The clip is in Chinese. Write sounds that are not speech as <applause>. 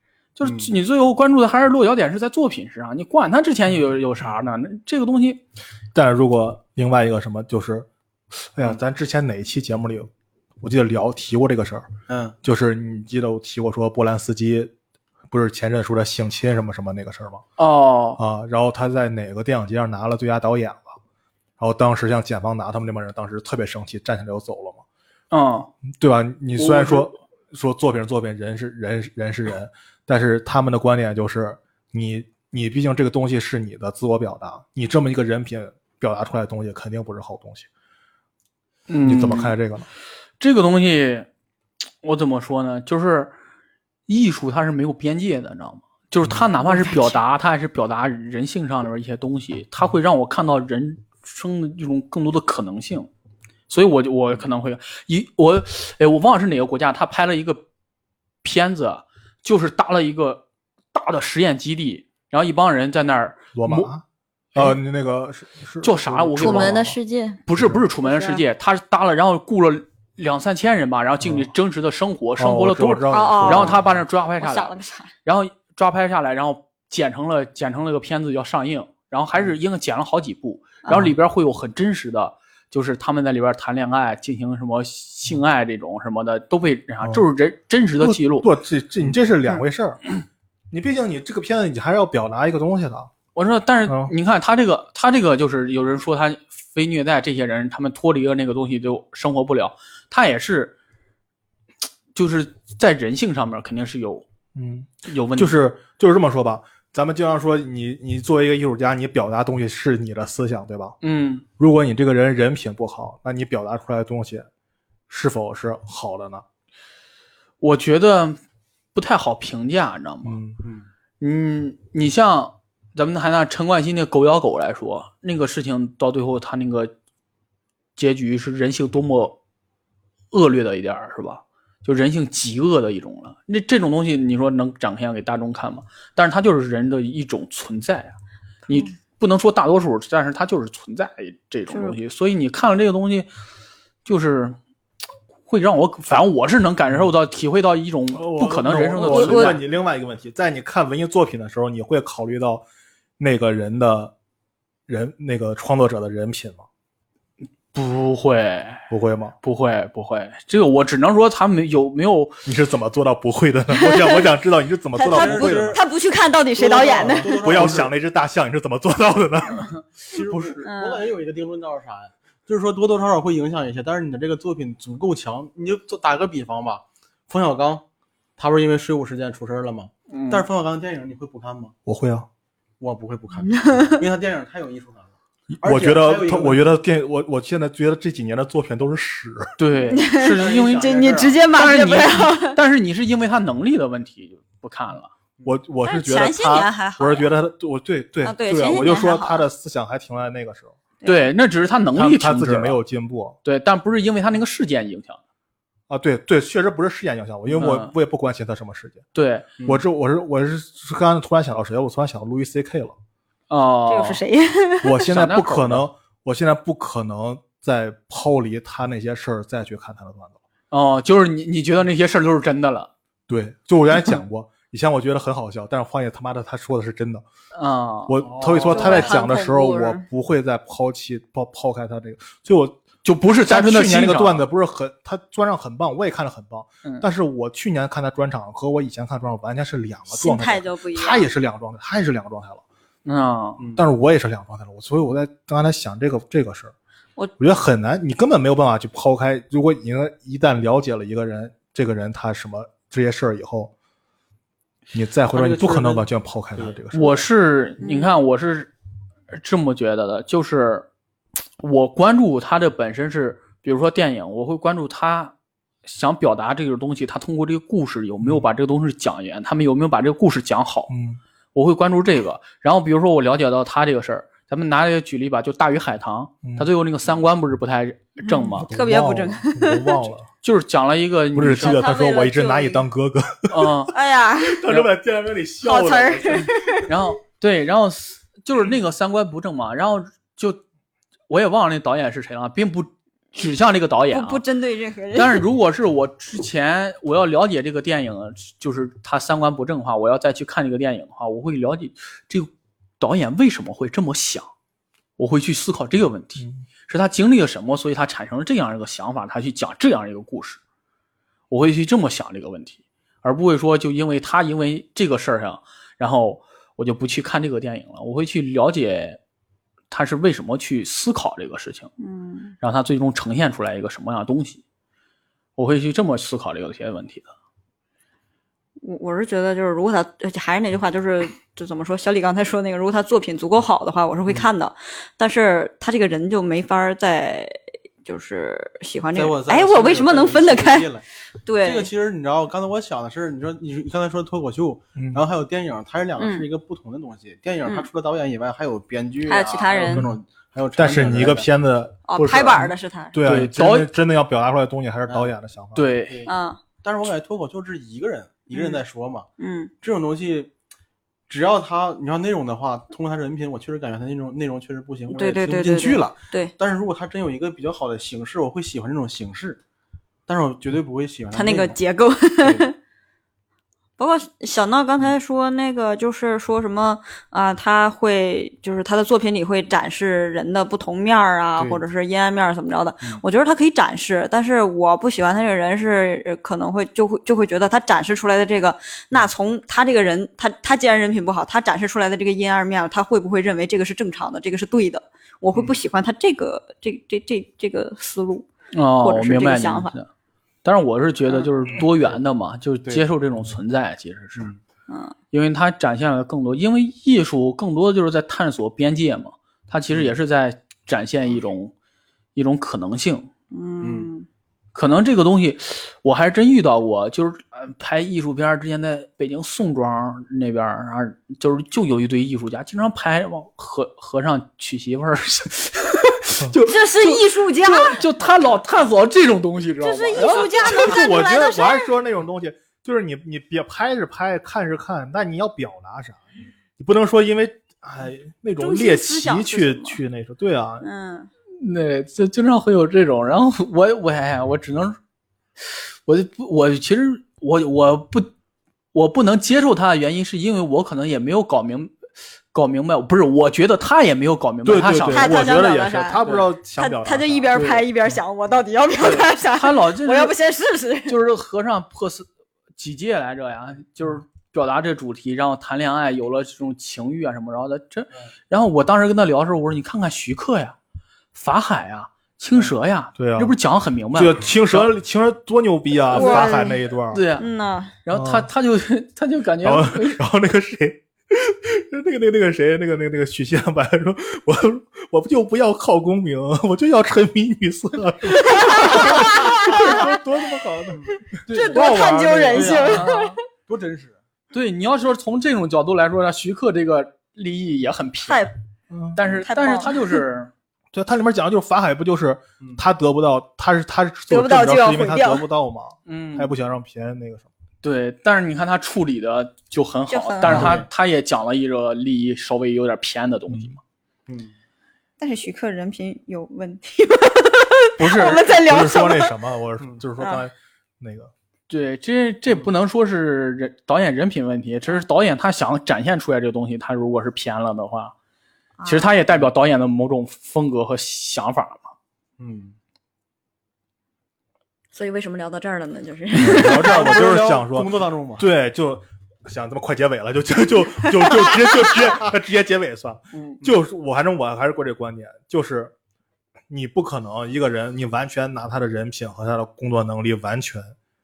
就是嗯你最后关注的还是落脚点是在作品身上，你管他之前有有啥呢？那这个东西， <laughs> 但是如果另外一个什么，就是，哎呀，咱之前哪一期节目里，我记得聊提过这个事儿，嗯就是你记得我提过说波兰斯基不是前阵说的性侵什么什么那个事儿吗？哦，啊，然后他在哪个电影节上拿了最佳导演了，然后当时像检方拿他们那帮人，当时特别生气，站起来就走了嘛。嗯，对吧？你虽然说说作品是作品，人是人是人是人，但是他们的观点就是你你毕竟这个东西是你的自我表达，你这么一个人品表达出来的东西肯定不是好东西。嗯你怎么看待这个呢？这个东西？我怎么说呢？就是艺术它是没有边界的，你知道吗？就是嗯它哪怕是表达，它还是表达人性上面一些东西，它会让我看到人生的一种更多的可能性。所以我就我可能会一我哎，我忘了是哪个国家，他拍了一个片子，就是搭了一个大的实验基地，然后一帮人在那儿罗马模呃，你那个是是叫啥我给是楚忘了门的是世界，不是不是《楚门的世界》，他是搭了，然后雇了两三千人吧，然后进去真实的生活，生活了多哦我知少，道哦哦然后他把那抓拍我下想了来，个啥？然后抓拍下来，然后剪成了剪成了个片子要上映，然后还是应该剪了好几部，嗯然后里边会有很真实的。就是他们在里边谈恋爱，进行什么性爱这种什么的都被啥，哦就是人真实的记录。嗯不，这这你这是两回事儿。你毕竟你这个片子，你还是要表达一个东西的。我说，但是嗯你看他这个，他这个就是有人说他非虐待这些人，他们脱离了那个东西就生活不了。他也是，就是在人性上面肯定是有嗯，有问题，就是就是这么说吧。咱们经常说你，你作为一个艺术家，你表达东西是你的思想，对吧？嗯，如果你这个人人品不好，那你表达出来的东西是否是好的呢？我觉得不太好评价，你知道吗？嗯嗯，嗯，你像咱们还拿陈冠希那狗咬狗来说，那个事情到最后他那个结局是人性多么恶劣的一点儿，是吧？就人性极恶的一种了。那这种东西，你说能展现给大众看吗？但是它就是人的一种存在啊，你不能说大多数，但是它就是存在这种东西。所以你看了这个东西，就是会让我，反正我是能感受到、体会到一种不可能人生的啊我存嗯我在问。你另外一个问题，在你看文艺作品的时候，你会考虑到那个人的人那个创作者的人品吗？不会，不会吗？不会，不会，这个我只能说他们有没有你是怎么做到不会的呢？我想我想知道你是怎么他哦做到他不不会的是呢。他不去看到底谁导演的？多多少少不要想那只大象，你是怎么做到的呢？其实不是，嗯我感觉有一个定论到是啥呀？就是说多多少少会影响一些，但是你的这个作品足够强，你就做打个比方吧，冯小刚，他不是因为税务事件出事儿了吗？嗯但是冯小刚的电影你会不看吗？我会啊，我不会 <laughs> 不看，因为他电影太有艺术感了。而嗯且我觉还有得一他，个我觉得电，我我现在觉得这几年的作品都是屎。嗯 <laughs> 对，是因为想这这你事儿直接 <laughs> 但骂是也你不要。但是你是因为他能力的问题就不看了。我我但是是觉得前些年还他，好我是觉得他，我对对啊对对前啊，些我就年还说好他的思想还停留在那个时候，对，那只是他能他力他停啊自滞己没了有进步对，但不是因为他那个事件影响。啊。对对，确实不是事件影响我，因为我嗯我也不关心他什么事件。对，嗯我这我是我是是刚才突然想到谁，我突然想到路易 C K 了。哦、这又是谁？我现在小两不口可呢能，我现在不可能再抛离他那些事儿再去看他的段子了。哦，就是你，你觉得那些事儿都是真的了？对，就我原来讲过，以前我觉得很好笑，但是发现他妈的他说的是真的。啊、我所以说哦他在讲的时候，就会我很恐怖是吧不会再抛弃抛抛开他这个，所以我就不是单纯的去年欣那个赏段啊子不是很，他专场很棒，我也看了很棒，嗯但是我去年看他专场和我以前看专场完全是两个心状态态，就不一样。他也是两个状态，他也是两个状态了，嗯，但是我也是两个状态了，我所以我在刚才想这个这个事儿，我我觉得很难，你根本没有办法去抛开，如果你一旦了解了一个人，这个人他什么这些事儿以后。你再回来，他你这个不可确实能跟完全抛开他这个事儿。我是嗯你看，我是这么觉得的，就是我关注他的本身是，比如说电影，我会关注他想表达这个东西，他通过这个故事有没有把这个东西讲圆，他们有没有把这个故事讲好，嗯我会关注这个。然后比如说我了解到他这个事儿，咱们拿这个举例吧，就《大鱼海棠》嗯，他最后那个三观不是不太正吗？特别不正我忘了，嗯 <laughs> 就是讲了一个女我只记 <laughs> 生得他说我一直拿你当哥哥，嗯，哎呀，当时在电影院里笑好了词儿。然后对，然后就是那个三观不正嘛，然后就我也忘了那导演是谁了，并不指向这个导演、啊 <laughs> 不不针对任何人。但是如果是我之前我要了解这个电影，就是他三观不正的话，我要再去看这个电影的话，我会了解这个导演为什么会这么想，我会去思考这个问题，是他经历了什么，所以他产生了这样一个想法，他去讲这样一个故事，我会去这么想这个问题，而不会说就因为他因为这个事儿上，然后我就不去看这个电影了，我会去了解他是为什么去思考这个事情。嗯，让它最终呈现出来一个什么样的东西。我会去这么思考这个些问题的。啊我我是觉得就是如果他呃还是那句话，就是就怎么说，小李刚才说那个，如果嗯他作品足够好的话，我是会看的。但是他这个人就没法儿再就是喜欢这在个我人。哎，我为什么能分得开？对，这个其实你知道，刚才我想的是，你说你你刚才说脱口秀， <laughs> 嗯然后还有电影，它是两个嗯是一个不同的东西。电影它嗯除了导演以外，还有编剧啊，还有其他人还有各种，还有但产品是之类的。你一个片子哦，不是拍板儿的是他，对啊对真导的真的要表达出来的东西还是导演的想法。，对，对，嗯但是我感觉脱口秀是一个人一个人在说嘛，嗯这种东西。只要他，你要内容的话，通过他人品，我确实感觉他内容内容确实不行，我对也对听不对进对去了。啊对，但是如果他真有一个比较好的形式，我会喜欢这种形式，但是我绝对不会喜欢他内那个容结构。对包括小闹刚才说那个，就是说什么啊、他会就是他的作品里会展示人的不同面儿啊，对或者是阴暗面儿怎么着的。嗯我觉得他可以展示，但是我不喜欢他这个人是呃可能会就会就会觉得他展示出来的这个，那从他这个人，他他既然人品不好，他展示出来的这个阴暗面儿，他会不会认为这个是正常的，这个是对的？我会不嗯喜欢他这个、这这这这个思路。哦，或我者是明这个白你想的法嗯意思。但是我是觉得就是多元的嘛，就是对接受这种存在，其实是，嗯，因为它展现了更多，因为艺术更多的就是在探索边界嘛，它其嗯实也是在展现一种一种可能性。嗯可能这个东西，我还真遇到过，就是呃拍艺术片儿，之前在北京宋庄那边儿，然后就是就有一堆艺术家，经常拍往和和尚娶媳妇儿，<laughs> 嗯 <laughs> 这是艺术家，就他老探索这种东西，知道吗？这是艺术家能 <laughs> 就是干出我来觉得的事我儿。还说那种东西，就是你你别拍是拍，看是看，但你要表达啥，你不能说因为哎那种中心猎思想奇是什去么去那种，对啊，嗯。那就经常会有这种，然后我我哎呀，我只能，我就不我其实我我不我不能接受他的原因，是因为我可能也没有搞明搞明白，不是，我觉得他也没有搞明白对他对想对，他我他觉想得表也达是，啥他不知道想他表达啥，嗯他就一边拍一边想，我到底要表达 <laughs> 啥？他老就是我要不先试试？ <laughs> 就是和尚破四几戒来着呀，就是嗯表达这主题，然后谈恋爱有了这种情欲啊什么，然后他嗯这，然后我当时跟他聊的时候，我说你看看徐克呀、法海呀、青蛇呀，对啊这不是讲得很明白吗对啊，青蛇青蛇多牛逼啊！法哇海那一段儿，对呀、 <laughs> 嗯呐，然后他、他就他就感觉然后然后那个谁。那个、那个、那个谁，那个、那个、那个许仙白说：“我我不就不要靠功名，我就要沉迷女色。” <laughs> 多他妈搞的！这多探究人性！ <laughs> 啊嗯多真实。对你要说从这种角度来说，徐克这个立意也很平，太嗯但是太棒但了是他 <laughs> 就是对，它里面讲的就是法海不就是嗯他得不到，他是他是做得不到这就招要是因为毁他掉得不到嘛，嗯他也不想让别人那个什么。对，但是你看他处理的就很就好，很好但是他对他也讲了一个利益稍微有点偏的东西嘛。嗯，但是徐克人品有问 <laughs> 题。 <laughs> 不是，我们在聊不是说什么那什么，我是嗯就是说啊刚才那 <laughs> 个，对，这这不能说是人导演人品问题，只是导演他想展现出来这个东西，他如果是偏了的话，其实他也啊代表导演的某种风格和想法嘛。嗯，所以为什么聊到这儿了呢？就是然后这样我就是想工说，作当中嘛，对，就想这么快结尾了，就就就就就直接就直接那直接结尾算了。嗯，就是我反正我还是过这个观点，就是你不可能一个人你完全拿他的人品和他的工作能力完全